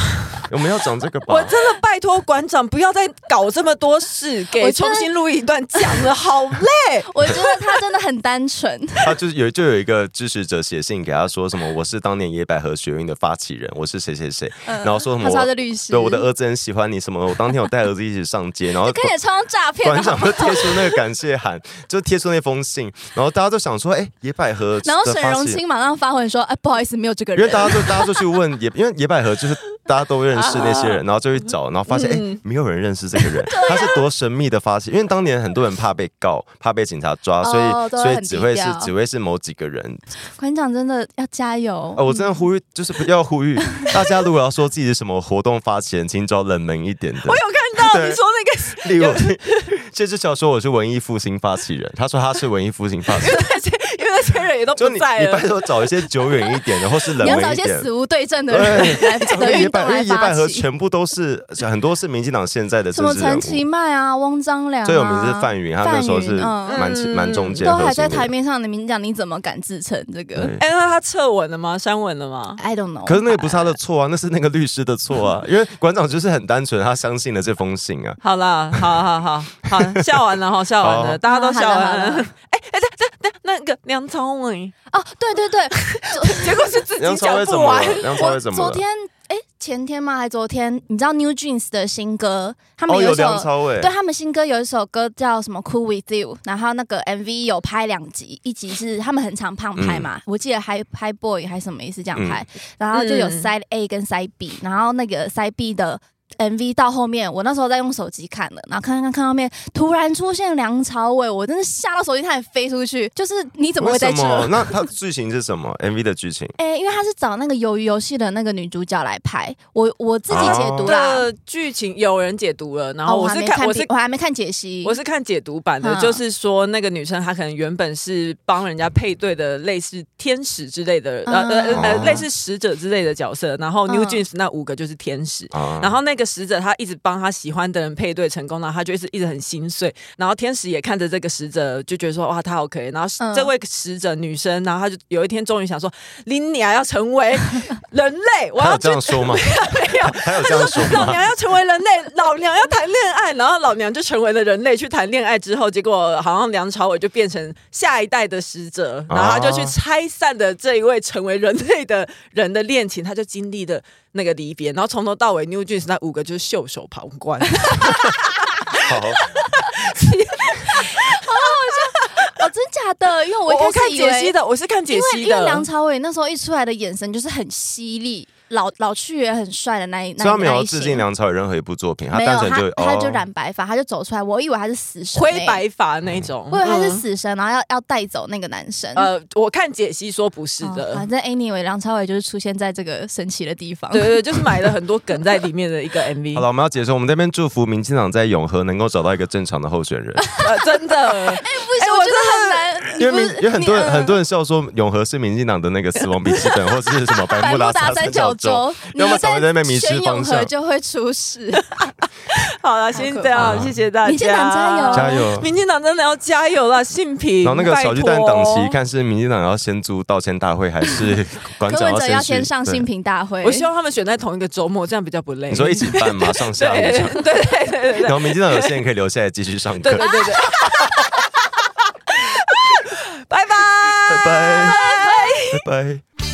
我们要讲这个吧。我真的拜托馆长不要再搞这么多事，给我觉得重新录一段讲了，好 累。我觉得他真的很单纯，他就是有就有一个支持者写信给他说什么，我是当年野百合学运的发起人，我是谁谁谁，然后说什他么嗯说他 我是律师，对我的儿子很喜欢你什么，我当天有带儿子一起上街， 然后可以超诈骗啊馆的。长就贴出那个感谢函， 就贴出那封信，然后大家都想说，哎、野百合然后的沈发荣起人清马上发文说：“哎，不好意思，没有这个因为人。”大家就大家就去问野，因为野百合就是大家都认识那些 嗯人，然后就去找，然后发现哎、诶没有人认识这个人，啊他是多神秘的发现。因为当年很多人怕被告，怕被警察抓，所哦以都所以很只低会是调只会是某几个人。馆长真的要加油！哦，我真的呼吁，就是不要呼吁大家，如果要说自己是什么活动发起人，请找冷门一点的。我有看到对你说那个例 如，这只小说我是文艺复兴发起人，他说他是文艺复兴发起人，那些，因为那些人也都就不你你在了拜。托找一些久远一点的，或是冷你要门找一一些点。死无对证的人对来因 的为野运动百因来为野发百合起，全部都是很多是民进党现在的什政么治人陈物，其迈啊、翁章良、啊，最有名是范云，他那时候是范云嗯蛮嗯蛮中间都核心的，还在台面上的名将，你怎么敢自称这个对。哎、那他撤文了吗？删文了吗？ ？I don't know。可是那也不是他的错啊，那是那个律师的错啊，因为馆长就是很单纯，他相信了这封信啊。好啦，好好好好，笑完了，好笑完了，好大家都笑完好了了好了。那个梁朝伟，哦，对 对对，结果是自己梁朝讲伟怎不么完了。？梁朝我伟怎么昨了？天哎、前天吗？还昨天？你知道 New Jeans 的新歌，他们哦，有有一首、梁朝伟对，他们新歌有一首歌叫什么《Cool with You》，然后那个 MV 有拍两集，一集是他们很常胖拍嘛，嗯我记得还拍 Boy 还什么意思这样拍，然后就有嗯 Side A 跟 Side B，然后那个 Side B 的。MV 到后面，我那时候在用手机看了，然后看看看到后面，突然出现梁朝伟，我真的吓到手机差点飞出去。就是你怎么为会在什这？么？那他剧情是什 么？MV 的剧情哎、因为他是找那个鱿鱼游戏的那个女主角来拍，我我自啊己解读啦。的剧情有人解读了，然哦后我还是没看看我比是我还没看解析，我是看解读版的，嗯就是说那个女生她可能原本是帮人家配对的类似天使之类的，呃呃呃哦呃，类似使者之类的角色。然后嗯 New Jeans 那五个就是天使。啊？然后那个使者他一直帮他喜欢的人配对成功，然后他就一直一直很心碎。然后天使也看着这个使者，就觉得说哇，他好可怜。然后嗯这位使者女生，然后她就有一天终于想说，林娘要成为人类，我他要有去这样 说吗？没有他有这样说老吗？娘要成为人类，老娘要谈恋爱，然后老娘就成为了人类去谈恋爱之后，结果好像梁朝伟就变成下一代的使者，然后他就去拆散了这一位成为人类的人的恋情，他就经历了那个离别，然后从头到尾 New Jeans 那五个就是袖手旁观， 好，哦，真假的？因为我一我我开看始以解为，析的，我是看解因为析因为梁的。朝伟那时候一出来的眼神就是很犀利，老老去也很帅的那一那所以他没那有一致型敬。梁朝伟任何一部作品，他没有单纯就他，他就哦染白发，他就走出来。我以为他是死神、灰欸，白发那种，我以为他是嗯死神，然后要要带走那个男生。呃，我看解析说不是哦的，反正 anyway，梁朝伟就是出现在这个神奇的地方。对对，对就是买了很多梗在里面的一个 MV。 好了，我们要结束。我们这边祝福民进党在永和能够找到一个正常的候 选人，呃，真的，不行，哎我我觉得很难。因为你不民是有很多你人嗯很多人笑说永和是民进党的那个死亡笔记本，或者是什么百百慕慕达达三角洲。角洲，你要么一早就旦在那边迷失选方永向和就会出 事。好了，先可这怕样，谢谢大家，民进党加油加油！民进党真的要加油啦，信平。然后那个小巨蛋拜党托旗，。看是民进党要先租道歉大会，还 是馆柯长文哲要去先上对新品大会，我希望他们选在同一个周末，这样比较不累。你说一起办嘛，上对下对 对午这样。对对对对然后民进党有些人可以留下来继续上课对。对 对。拜拜拜。拜，拜拜。